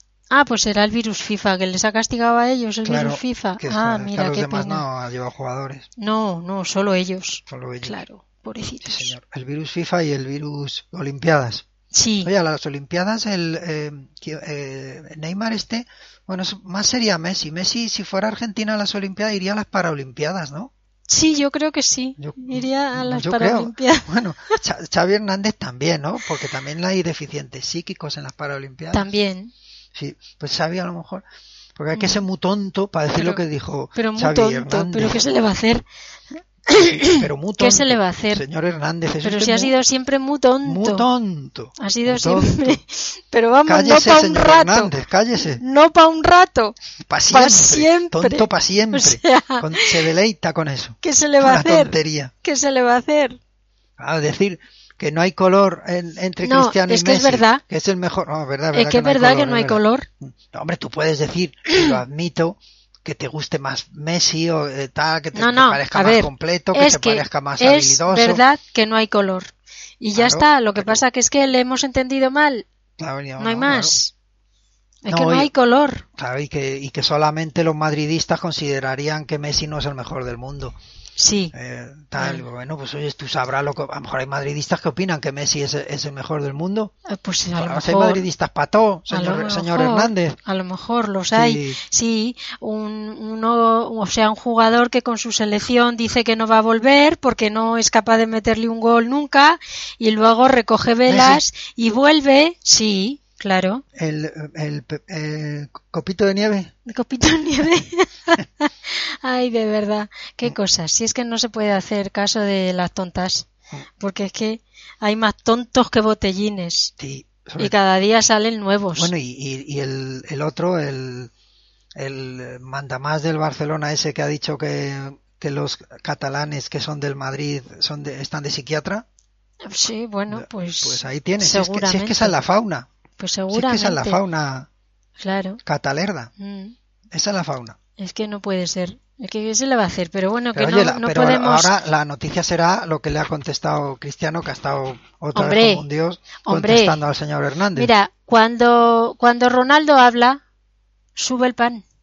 Ah, pues será el virus FIFA, que les ha castigado a ellos el Claro, virus FIFA. que es- ah, que mira, los qué demás pena. no ha llevado jugadores. No. no, solo ellos. Solo ellos. Claro, Sí, pobrecitos. señor. El virus FIFA y el virus Olimpiadas. Sí, Oye, a las Olimpiadas, el eh, que- eh, Neymar este, bueno, es- más sería Messi. Messi, si fuera Argentina a las Olimpiadas, iría a las Paraolimpiadas, ¿no? sí, yo creo que sí. Yo- Iría a las yo creo. Paralimpiadas. Bueno, Cha- Xavi Hernández también, ¿no? Porque también hay deficientes psíquicos en las Paraolimpiadas. También. Sí, pues Xavi a lo mejor. Porque hay que Mm. ser muy tonto para decir lo Pero- que dijo Pero muy Xavi tonto. Hernández. ¿Pero qué se le va a hacer? Pero muy ¿Qué se tonto. le va a hacer? Señor Hernández, es Pero usted si ha muy- sido siempre muy muy tonto. Ha sido Muy tonto. siempre. Pero vamos, Cállese, no para un señor rato. Hernández, cállese. No para un rato. Pa' siempre. Pa' siempre. Tonto para siempre. O sea, Con- se deleita con eso. ¿qué se le va Una a hacer? tontería. ¿Qué se le va a hacer? A decir que no hay color en- entre No, Cristiano es y que Messi. es verdad. Que es el mejor. No, es verdad, Es que es verdad que no hay es verdad. color. No, hombre, tú puedes decir, lo admito, que te guste más Messi o eh, tal, que te, No, te no. parezca A más ver, completo, que Es te que parezca más es habilidoso. verdad que no hay color. Y ya Claro, está. Lo que pero- pasa que es que le hemos entendido mal. Claro, No hay claro. más. Es No, que no oye. hay color. Claro, y que, y que solamente los madridistas considerarían que Messi no es el mejor del mundo. Sí. Eh, tal, Bueno. bueno, pues oye, tú sabrás lo que. A lo mejor hay madridistas que opinan que Messi es, es el mejor del mundo. Eh, Pues A a lo lo mejor hay mejor. madridistas pató, a señor, lo señor mejor- Hernández. A lo mejor los hay. Sí. Sí, un, uno, o sea, un jugador que con su selección dice que no va a volver porque no es capaz de meterle un gol nunca y luego recoge velas y vuelve. Sí, claro. El, el, pe- el copito de nieve. Copito de nieve. Ay, de verdad. Mm. Qué cosas. Si es que no se puede hacer caso de las tontas. Mm. Porque es que hay más tontos que botellines. Sí, sobre Y cada día salen nuevos. Bueno, y, y- y el, el otro, el, el mandamás del Barcelona, ese que ha dicho que, que los catalanes que son del Madrid son de- están de psiquiatra, sí, bueno, pues. pues ahí tienes. Si es, que, si es que seguramente. esa es la fauna. Pues Si es que seguramente. esa es la fauna Claro. catalerda. Mm. Esa es la fauna. Es que no puede ser. Es que ¿qué se le va a hacer, pero bueno, Pero, que oye, no, la- no pero podemos. ahora la noticia será lo que le ha contestado Cristiano, que ha estado otra Hombre, vez como un dios hombre. contestando al señor Hernández. Mira, cuando, cuando Ronaldo habla, sube el pan.